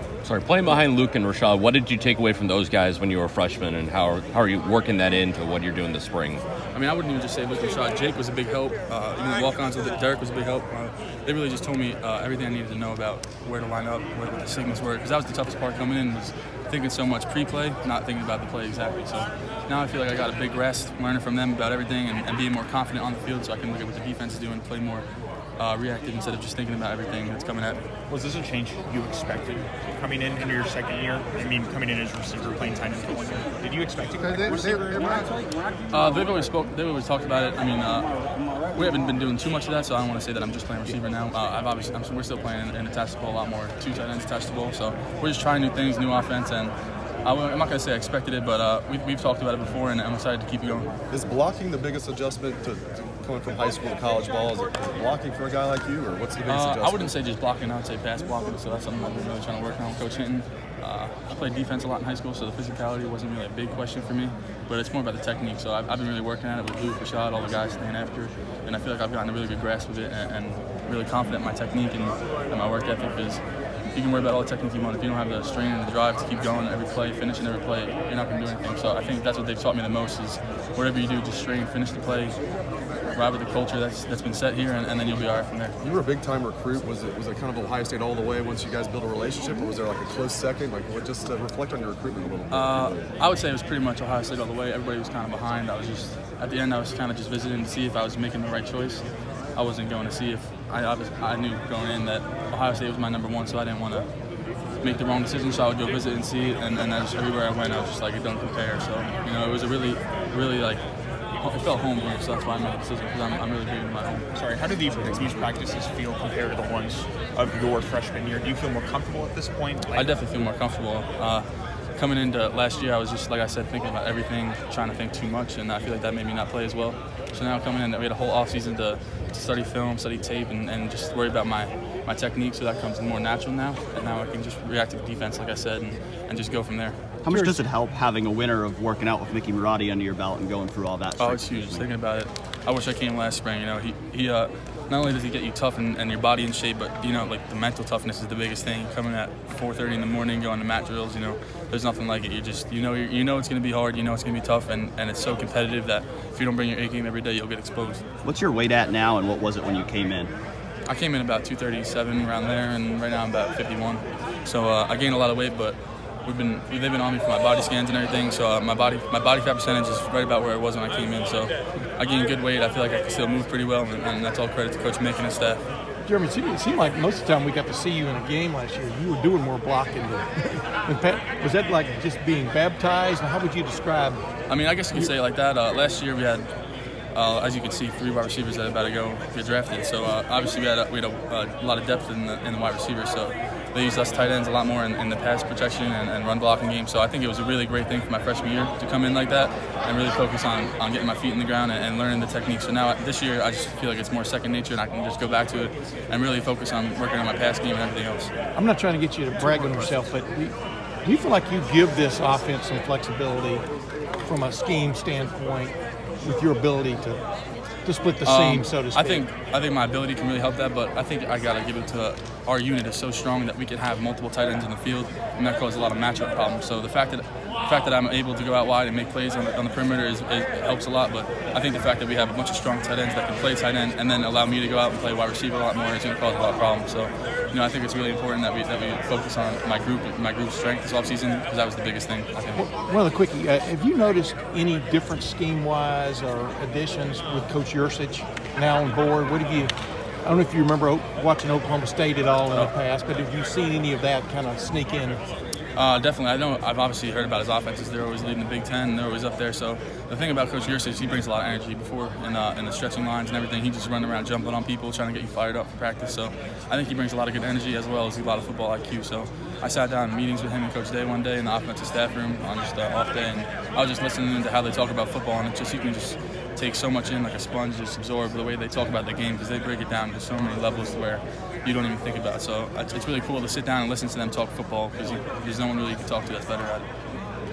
sorry, playing behind Luke and Rashod, what did you take away from those guys when you were a freshman, and how, how are you working that into what you're doing this spring? I mean, I wouldn't even just say Luke and Rashod. Jake was a big help. Uh, even walk-ons with Derek was a big help. Uh, they really just told me uh, everything I needed to know about where to line up, what, the signals were, because that was the toughest part coming in was thinking so much pre-play, not thinking about the play exactly. So now I feel like I got a big rest, learning from them about everything, and, and being more confident on the field, so I can look at what the defense is doing, and play more uh, reactive instead of just thinking about everything that's coming at me. Was this a change you expected coming in into your second year? I mean, coming in as a receiver, playing tight end for one year. Did you expect to get receiver? Uh, they've always spoke. They've always talked about it. I mean, uh, we haven't been doing too much of that, so I don't want to say that I'm just playing receiver now. Uh, I've obviously, I'm, we're still playing in, in attached to ball a lot more, two tight ends attached to ball. So we're just trying new things, new offense, and I'm not going to say I expected it, but uh, we've, we've talked about it before, and I'm excited to keep it going. Is blocking the biggest adjustment to, to coming from high school to college ball? Is it, is it blocking for a guy like you, or what's the biggest uh, adjustment? I wouldn't say just blocking. I would say pass blocking. So that's something I've been really trying to work on with Coach Hinton. Uh, I played defense a lot in high school, so the physicality wasn't really a big question for me. But it's more about the technique. So I've, I've been really working at it with Luke, Rashod, all the guys staying after, and I feel like I've gotten a really good grasp of it and, and really confident in my technique and, and my work ethic is you can worry about all the technique you want. If you don't have the strain and the drive to keep going every play, finishing every play, you're not going to do anything. So I think that's what they've taught me the most is whatever you do, just strain, finish the play, ride with the culture that's that's been set here, and, and then you'll be all right from there. You were a big time recruit. Was it was it kind of Ohio State all the way once you guys built a relationship, or was there like a close second? Like, what just uh, reflect on your recruitment a little bit? Uh, I would say it was pretty much Ohio State all the way. Everybody was kind of behind. I was just at the end. I was kind of just visiting to see if I was making the right choice. I wasn't going to see if I obviously, I knew going in that Ohio State was my number one, so I didn't want to make the wrong decision. So I would go visit and see and, and I just everywhere I went, I was just like it don't compare. So you know, it was a really, really like it felt home here, so that's why I made the decision because I'm, I'm really big in my home. Sorry, how do these, these practices feel compared to the ones of your freshman year? Do you feel more comfortable at this point? I definitely feel more comfortable. Uh, coming into last year, I was just like I said, thinking about everything, trying to think too much, and I feel like that made me not play as well. So now coming in, we had a whole off season to, to study film, study tape, and, and just worry about my my technique. So that comes more natural now, and now I can just react to the defense, like I said, and, and just go from there. How much does it help having a winner of working out with Mickey Marotti under your belt and going through all that? Oh, it's huge. Thinking about it, I wish I came last spring. You know, he he. Uh, not only does he get you tough and, and, your body in shape, but you know, like the mental toughness is the biggest thing. Coming at 4:30 in the morning, going to mat drills, you know, there's nothing like it. You just, you know, you know it's going to be hard. You know it's going to be tough, and, and it's so competitive that if you don't bring your A game every day, you'll get exposed. What's your weight at now, and what was it when you came in? I came in about 237 around there, and right now I'm about 51. So uh, I gained a lot of weight, but we've been they've been on me for my body scans and everything. So uh, my body my body fat percentage is right about where it was when I came in. So I gained good weight. I feel like I can still move pretty well, and, and that's all credit to Coach Mick and his staff. Jeremy, it seemed like most of the time we got to see you in a game last year, you were doing more blocking. Than, was that like just being baptized? How would you describe? I mean, I guess you could say it like that. Uh, last year we had uh, as you can see, three wide receivers that are about to go get drafted. So uh, obviously we had a, we had a, a, lot of depth in the, in the wide receivers. So they used us tight ends a lot more in, in the pass protection and, and, run blocking game. So I think it was a really great thing for my freshman year to come in like that and really focus on, on getting my feet in the ground and, and learning the technique. So now this year I just feel like it's more second nature and I can just go back to it and really focus on working on my pass game and everything else. I'm not trying to get you to brag on yourself, but do you feel like you give this offense some flexibility from a scheme standpoint with your ability to to split the seam, um, so to speak? I think I think my ability can really help that, but I think I gotta give it to our unit is so strong that we can have multiple tight ends in the field, and that causes a lot of matchup problems. So the fact that the fact that I'm able to go out wide and make plays on the, on the perimeter is, helps a lot. But I think the fact that we have a bunch of strong tight ends that can play tight end and then allow me to go out and play wide receiver a lot more is going to cause a lot of problems. So, you know, I think it's really important that we that we focus on my group, my group's strength this offseason because that was the biggest thing. I think. One of the quickie, uh, have you noticed any different scheme-wise or additions with Coach Yurcich now on board? What have you? I don't know if you remember watching Oklahoma State at all in the past, but have you seen any of that kind of sneak in? Uh, definitely. I know I've obviously heard about his offenses. They're always leading the Big Ten. They're always up there. So the thing about Coach Yurcich is he brings a lot of energy before in, uh, in the stretching lines and everything. He just running around jumping on people, trying to get you fired up for practice. So I think he brings a lot of good energy as well as a lot of football IQ. So I sat down in meetings with him and Coach Day one day in the offensive staff room on just off day, and I was just listening to how they talk about football, and it just you can just take so much in like a sponge, just absorb the way they talk about the game because they break it down to so many levels where you don't even think about it. So it's really cool to sit down and listen to them talk football because there's no one really you can talk to that's better at it.